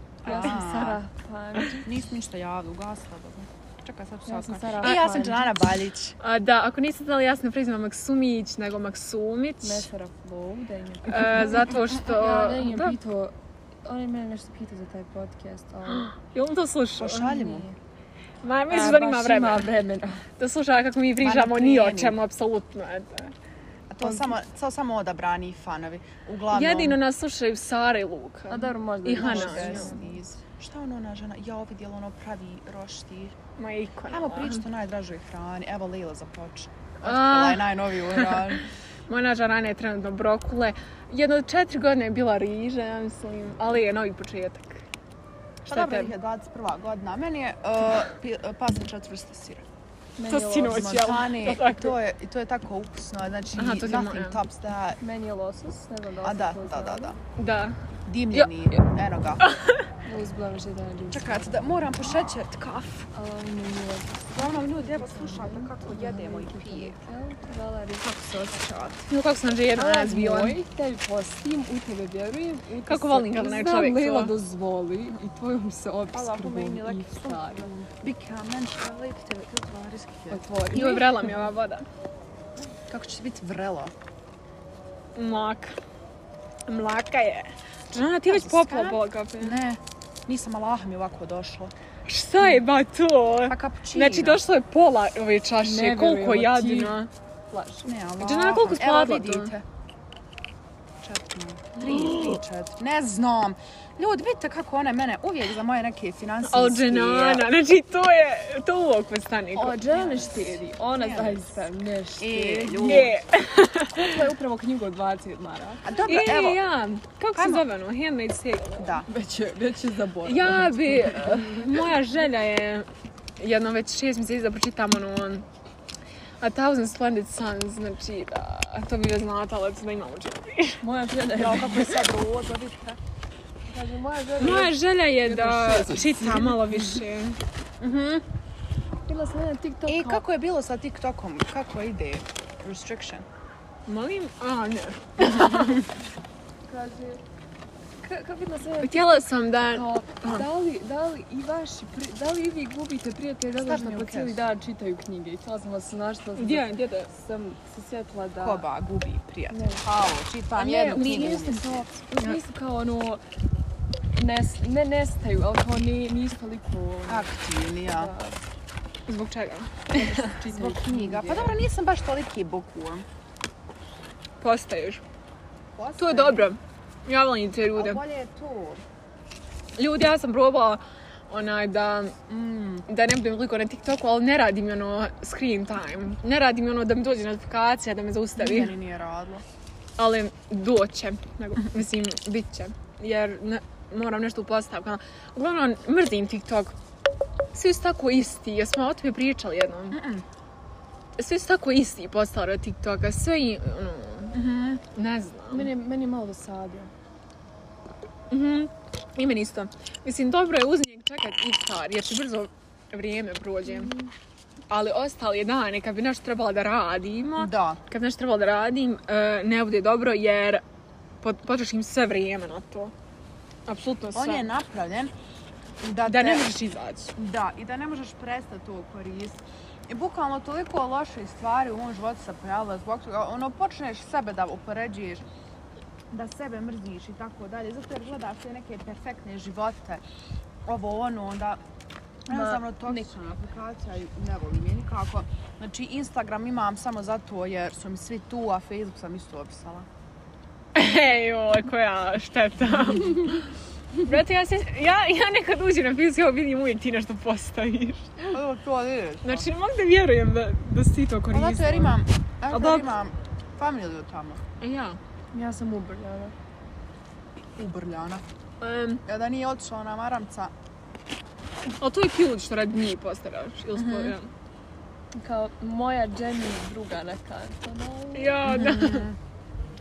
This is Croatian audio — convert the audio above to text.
Ja sam Sara Panđić. Nisam ništa javila, ugasila dobro. Čekaj, sad ću Ja sam Sara I ja sam Panđić. Džanana Baljić. A, da, ako niste znali, ja sam prezima Maksumić, nego Maksumić. Ne Sara Flow, da im je pitao. E, zato što... Ja, da im je Da, pitao. On je mene nešto pitao za taj podcast, ali... jel on to slušao? Pošaljimo. nije. Ma, A, mislim da nima E, baš vremena. Ima vremena. Da sluša kako mi pričamo ni o kreni. čemu, apsolutno. eto. A to samo, to samo odabrani fanovi. Uglavnom... Jedino nas slušaju Sara i Luka. Pa, A dobro, možda I ne Hana. možda. Šest niz. Šta ono ona žena? Ja ovo djelo ono pravi rošti. Ma ikona. Ajmo pričati o najdražoj hrani. Evo Lila započe. A. Otkrila je najnoviju hranu. Moja žarana je trenutno brokule. Jedno od četiri godine je bila riža, ja mislim. Ali je novi početak. Pa Šta je dobro, tebi? ih je 21. godina. Meni je uh, pi- uh, pasan četvrsta sira. Meni To je si loš. sinoć. Hoće, jel? Montane, To tako. to je, i to je tako ukusno. Znači, Aha, to ti je nothing moja. tops that. Meni je losos, ne znam da li A ste da, to da, da, znali. da. Da. Dimljeni, eno ga. Uz blanži da nađem. Čekajte, da moram pošećert kafu. Ali on mi je losos. Uglavnom, ljudi, evo slušajte kako jedemo i pije. Valeri, kako se osjećate? No kako sam žena Ona nas bio. moj, tebi postim, u tebe vjerujem. u te Kako se- volim kad onaj Znam, čovjek to. Lila dozvoli i tvojom se Allahumma obskrbom inni lak i stavim. Bika, men šta lepite mi kroz varijski Otvori. Joj, vrela mi je ova voda. Pa, Kako će biti vrelo? Mlaka. Mlaka je. Žana, ti već Kaže, popla skan? boga. pe. Ne, nisam Allah mi ovako došlo. Šta je ba to? Pa kapućino. Znači, došlo je pola ove Ne čaše, vjerujem, koliko ti. jadno. Lažem. Ne, Allah. Džana, Znači, koliko Evo, skladla to? vidite. Četiri. Tri, tri, četiri. Ne znam. Ljudi, vidite kako ona mene uvijek za moje neke financijske... Al dženana, znači to je, to u okvir stani. O, žena ne štedi, ona Ne. zaista ne E, štedi. ljudi. Je. Kupila je upravo knjigu od 20 maraka. A dobro, I evo. ja, kako se Ajmo. zove ono, Handmaid's Tale? Da. Već je, već je zaboravila. Ja bi, eh, moja želja je jedno već šest mjeseci da pročitam ono A Thousand Splendid Suns, znači da, to bi joj znatalac da imamo četiri. Moja žena je... Ja, kako je sad roza, vidite. Kaže, moja žena je... Moja želja je da čitam malo više. Mhm. Bila sam na TikToku. E, I E, kako je bilo sa TikTokom? Kako ide restriction? molim? A, ne. Kaže... Ka- Kako bila sam na Htjela sam da... kao, da li, da li i vaši, pri- da li i vi gubite prijatelje zato što Stavno po u cijeli kesu. dan čitaju knjige i htjela sam vas našla, Gdje, gdje da? sam se sjetila da... Koba gubi prijatelj. Ne. Halo, Pa čitam ne, jednu u knjigu. smislu kao, u smislu kao ono, nes- ne nestaju, ali kao ni, nisu toliko ono, Aktivni, ja. da Zbog čega? čitaju Zbog knjiga. Pa dobro, nisam baš toliki bookworm. Postaješ. To je dobro. Ja volim te ljude. A bolje je to. Ljudi, ja sam probala onaj da, Mm. da ne budem toliko na TikToku, ali ne radim ono screen time. Ne radim ono da mi dođe notifikacija, da me zaustavi. Meni nije radilo. Ali doće, nego, mislim, bit će. Jer ne, moram nešto u postavkama. Uglavnom, mrzim TikTok. Svi su tako isti, jer smo o tome pričali jednom. Svi su tako isti postali od TikToka, sve i, ono, ne znam. Meni, je- meni je malo dosadio. Mhm. I meni isto. Mislim, dobro je uz njeg čekat iftar, jer će brzo vrijeme prođe. Ali ostali dane, kad bi nešto trebala da radimo, Da. kad bi nešto trebala da radim, e, ne bude dobro jer pot- potrošim sve vrijeme na to. Apsolutno sve. On je napravljen da, Da te- ne možeš izaći. Da, i da ne možeš prestati to koristiti. I bukvalno toliko loših stvari u mom životu se pojavila zbog toga. Ono, počneš sebe da upoređuješ, da sebe mrziš i tako dalje. Zato jer gledaš te neke perfektne živote, ovo ono, onda jednostavno toksična aplikacija i ne volim je nikako. Znači Instagram imam samo zato jer su mi svi tu, a Facebook sam isto opisala. Ej, joj, koja šteta. Brate, ja, se, ja, ja nekad uđem na Facebook, evo vidim uvijek ti nešto postaviš. Evo to vidiš. Znači, ne mogu da vjerujem da, da si ti to koristila. Ono zato jer imam, zato dobro. jer imam familiju tamo. E, Ja. Ja sam ubrljana. U Brljana. Em, Ja da nije otišla ona maramca, Ali to je cute što radi njih postaraš ili Mhm. mm Kao moja Jenny druga na kartu. Ja, da.